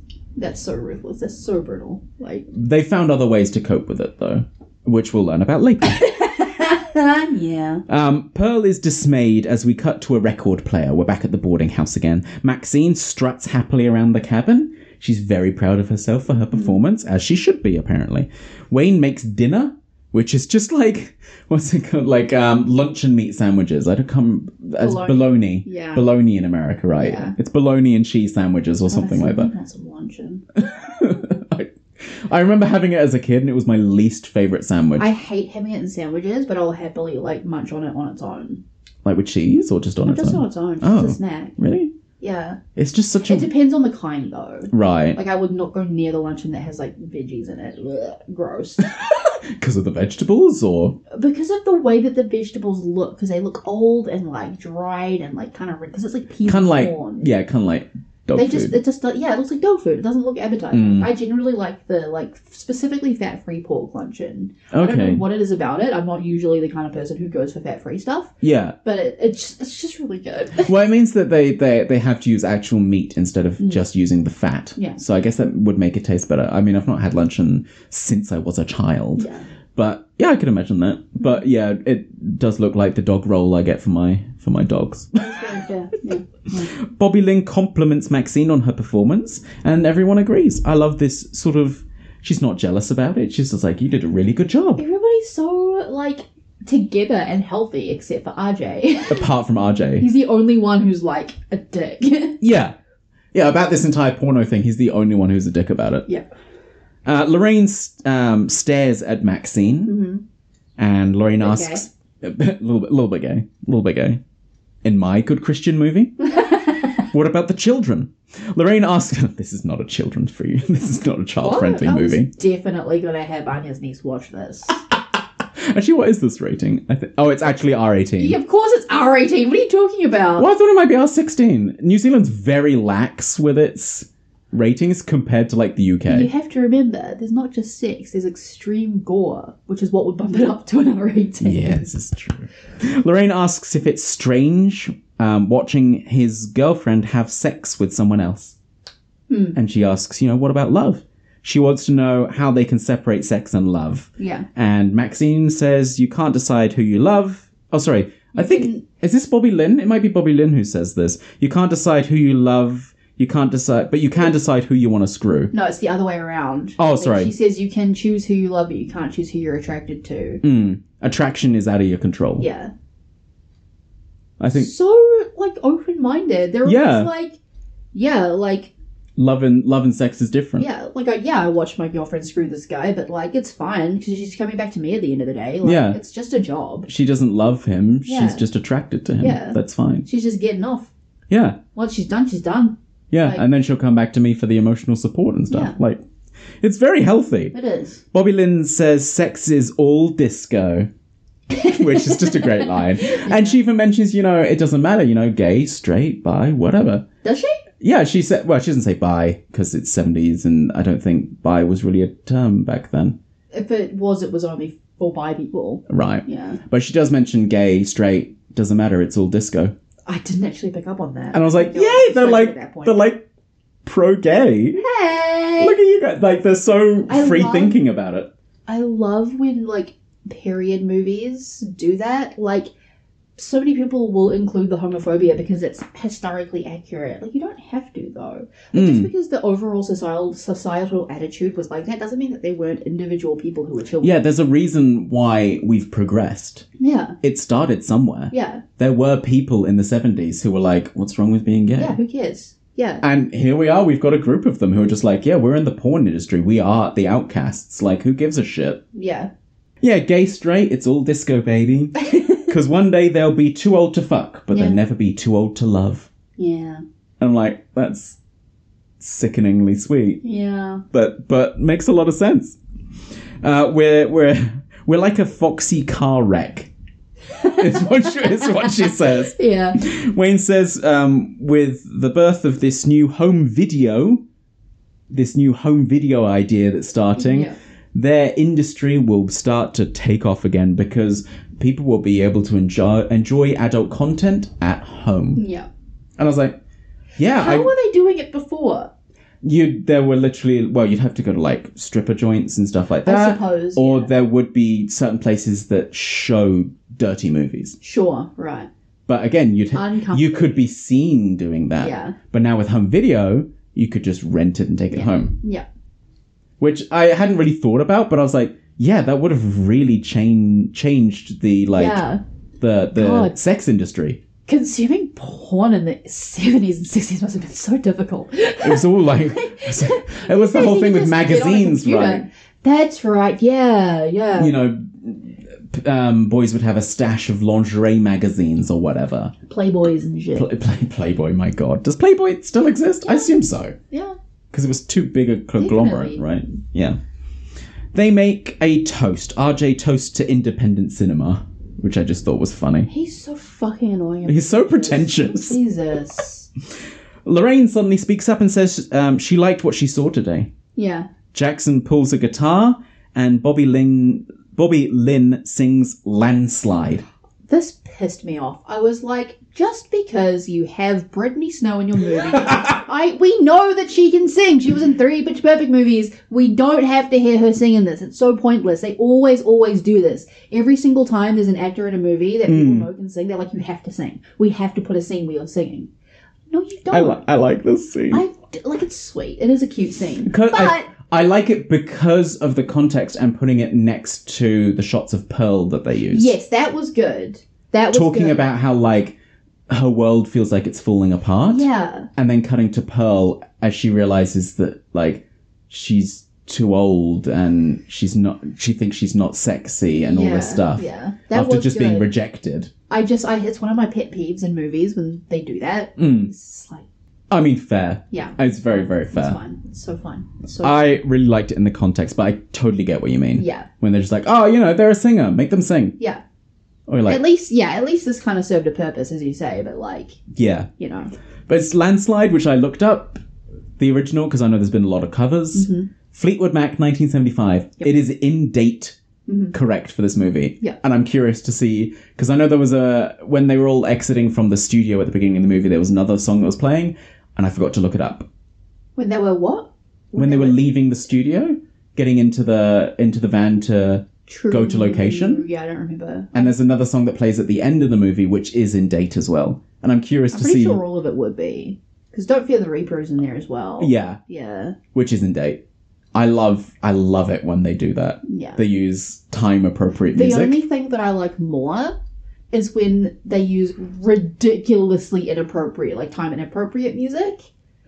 that's so ruthless that's so brutal like They found other ways to cope with it though, which we'll learn about later. yeah Um, Pearl is dismayed as we cut to a record player. We're back at the boarding house again. Maxine struts happily around the cabin. She's very proud of herself for her Hmm. performance, as she should be, apparently. Wayne makes dinner, which is just like, what's it called? Like um, lunch and meat sandwiches. I don't come as Bologna. bologna. Yeah. Bologna in America, right? Yeah. Oh, It's bologna and cheese sandwiches or something like that. That's some luncheon. I, I remember having it as a kid, and it was my least favorite sandwich. I hate having it in sandwiches, but I'll happily like munch on it on its own. Like with cheese or just on its Just own? on its own, just Oh. a snack. Really? Yeah. It's just such It a. depends on the kind though. Right. Like I would not go near the luncheon that has like veggies in it. Blech, gross. Because of the vegetables, or because of the way that the vegetables look, because they look old and like dried and like kind of because it's like peas kind and of like corn. yeah, kind of like dog they food. Hmm. just it just yeah, it looks like dog food. It doesn't look appetizing. I generally like the like specifically fat free pork luncheon. I don't know okay, what it is about it. I'm not usually the kind of person who goes for fat free stuff, yeah. but it, it's just, it's just really good. Well, it means that they, they they have to use actual meat instead of just using the fat. Mm. Yeah. So I guess that would make it taste better. I mean, I've not had luncheon since I was a child, yeah. but yeah, I can imagine that. But yeah, it does look like the dog roll I get for my for my dogs. Yeah, yeah. Bobby Lynn compliments Maxine on her performance, and everyone agrees. I love this sort of. She's not jealous about it. She's just like, you did a really good job. Everybody's so like together and healthy except for RJ. Apart from RJ. He's the only one who's like a dick. Yeah. Yeah, about this entire porno thing, he's the only one who's a dick about it. yeah. Uh, Lorraine um, stares at Maxine, Mm-hmm. and Lorraine asks, a bit- little bit, little bit gay, little bit gay. In my good Christian movie, what about the children? Lorraine asks, "This is not a children's free. This is not a What? child-friendly I Oh, was movie." definitely gonna have Anya's niece watch this. Actually, what is this rating? I th- oh, it's actually R eighteen. Yeah, of course it's R eighteen. What are you talking about? Well, I thought it might be R sixteen. New Zealand's very lax with its ratings compared to like the UK. You have to remember, there's not just sex. There's extreme gore, which is what would bump it up to an R eighteen. Yeah, this is true. Lorraine asks if it's strange um, watching his girlfriend have sex with someone else. Hmm. And she asks, you know, what about love? She wants to know how they can separate sex and love. Yeah. And Maxine says, you can't decide who you love. Oh, sorry. I think, is this Bobby Lynn? It might be Bobby Lynn who says this. You can't decide who you love. You can't decide, but you can decide who you want to screw. No, it's the other way around. Oh, Like, sorry. She says you can choose who you love, but you can't choose who you're attracted to. Mm. Hmm. Attraction is out of your control. Yeah. I think So like open minded. They're Yeah. always like, yeah, like love and love and sex is different. yeah, like I, yeah. I watched my girlfriend screw this guy, but like it's fine because she's coming back to me at the end of the day. Like, Yeah. It's just a job. She doesn't love him. She's Yeah. just attracted to him. Yeah. That's fine. She's just getting off. Yeah. Once she's done, she's done. Yeah, Like- and then she'll come back to me for the emotional support and stuff. Yeah. Like, it's very healthy. It is. Bobby Lynn says sex is all disco, which is just a great line. And she even mentions, you know, it doesn't matter, you know, gay, straight, bi, whatever. Does she? Yeah, she said, well, she doesn't say bi because it's 70s and I don't think bi was really a term back then. If it was, it was only for bi people. Right. Yeah. But she does mention gay, straight, doesn't matter, it's all disco. I didn't actually pick up on that. And I was like, Yeah, I yay, was they're like, like at that point. they're like pro gay. hey. Look at you guys. Like, they're so I free love- thinking about it. I love when like period movies do that. Like so many people will include the homophobia because it's historically accurate. Like you don't have to though. Like, Just Mm. because the overall societal societal attitude was like that doesn't mean that they weren't individual people who were children. Yeah, there's a reason why we've progressed. Yeah. It started somewhere. Yeah. There were people in the 70s who were like, what's wrong with being gay? Yeah. Who cares? Yeah. And here we are, we've got a group of them who are just like, yeah, we're in the porn industry. We are the outcasts. Like, who gives a shit? Yeah. Yeah, gay, straight, it's all disco, baby. Because one day they'll be too old to fuck, but Yeah. they'll never be too old to love. Yeah. And I'm like, that's sickeningly sweet. Yeah. but but makes a lot of sense. Uh, we're we're we're like a foxy car wreck. is what she, is what she says. Yeah. Wayne says, um, with the birth of this new home video, this new home video idea that's starting, Yeah. their industry will start to take off again because people will be able to enjoy enjoy adult content at home. Yeah. And I was like, yeah, Mm. How I, were they doing it before? you there were literally well you'd have to go to like stripper joints and stuff like that suppose, or yeah. there would be certain places that show dirty movies Sure. Right. but again you'd Uncomfortable. you could be seen doing that Yeah. but now with home video you could just rent it and take it home Yeah. which i hadn't really thought about but i was like yeah that would have really changed changed the like yeah. the the God. sex industry Consuming porn in the 70s and 60s must have been so difficult. it was all like it was the whole thing with magazines right That's right. Yeah, yeah. you know, p- um, boys would have a stash of lingerie magazines or whatever. Playboys and shit. Pl- play- Playboy, my god. Does Playboy still exist? I assume so. yeah. Because it was too big a conglomerate, Definitely. right? Yeah. They make a toast. RJ toasts to independent cinema, which I just thought was funny. He's so fucking annoying. He's so pretentious. Jesus. Lorraine suddenly speaks up and says um, she liked what she saw today. Yeah. Jackson pulls a guitar, and Bobby Lynn, Bobby Lynn sings Landslide. This pissed me off. I was like, just because you have Brittany Snow in your movie, I we know that she can sing. She was in three Pitch Perfect movies. We don't have to hear her sing in this. It's so pointless. They always, always do this. Every single time there's an actor in a movie that Hmm. people know can sing, they're like, you have to sing. We have to put a scene where you're singing. No, you don't. I, li- I like this scene. I d- like it's sweet. It is a cute scene. Co- But I, I like it because of the context and putting it next to the shots of Pearl that they use. yes, that was good. That was Talking good. about how, like, her world feels like it's falling apart. yeah, And then cutting to Pearl as she realizes that, like, she's too old and she's not, she thinks she's not sexy and all yeah, this stuff. Yeah, after just being good. rejected. I just I it's one of my pet peeves in movies when they do that. Mm. It's like I mean, fair. Yeah. It's very, very It's fair. Uh, fun. It's so fun. It's so I really liked it in the context, but I totally get what you mean. Yeah. When they're just like, oh, you know, they're a singer, make them sing. yeah. Or you're like, At least yeah, at least this kind of served a purpose, as you say. But like yeah. you know, But it's Landslide, which I looked up, the original, because I know there's been a lot of covers. Mm-hmm. Fleetwood Mac, 1975. It is in date correct for this movie. Mm-hmm. Yeah. And I'm curious to see, because I know there was a, when they were all exiting from the studio at the beginning of the movie, there was another song that was playing, and I forgot to look it up. when they were what When they were leaving the studio, getting into the into the van to True. go to location, Yeah, I don't remember. and there's another song that plays at the end of the movie, which is in date as well. And I'm curious I'm to pretty see, sure all of it would be because don't fear the Reaper is in there as well. yeah, Yeah. which is in date. I love I love it when they do that. Yeah. They use time appropriate The music. only thing that I like more is when they use ridiculously inappropriate, like time inappropriate music.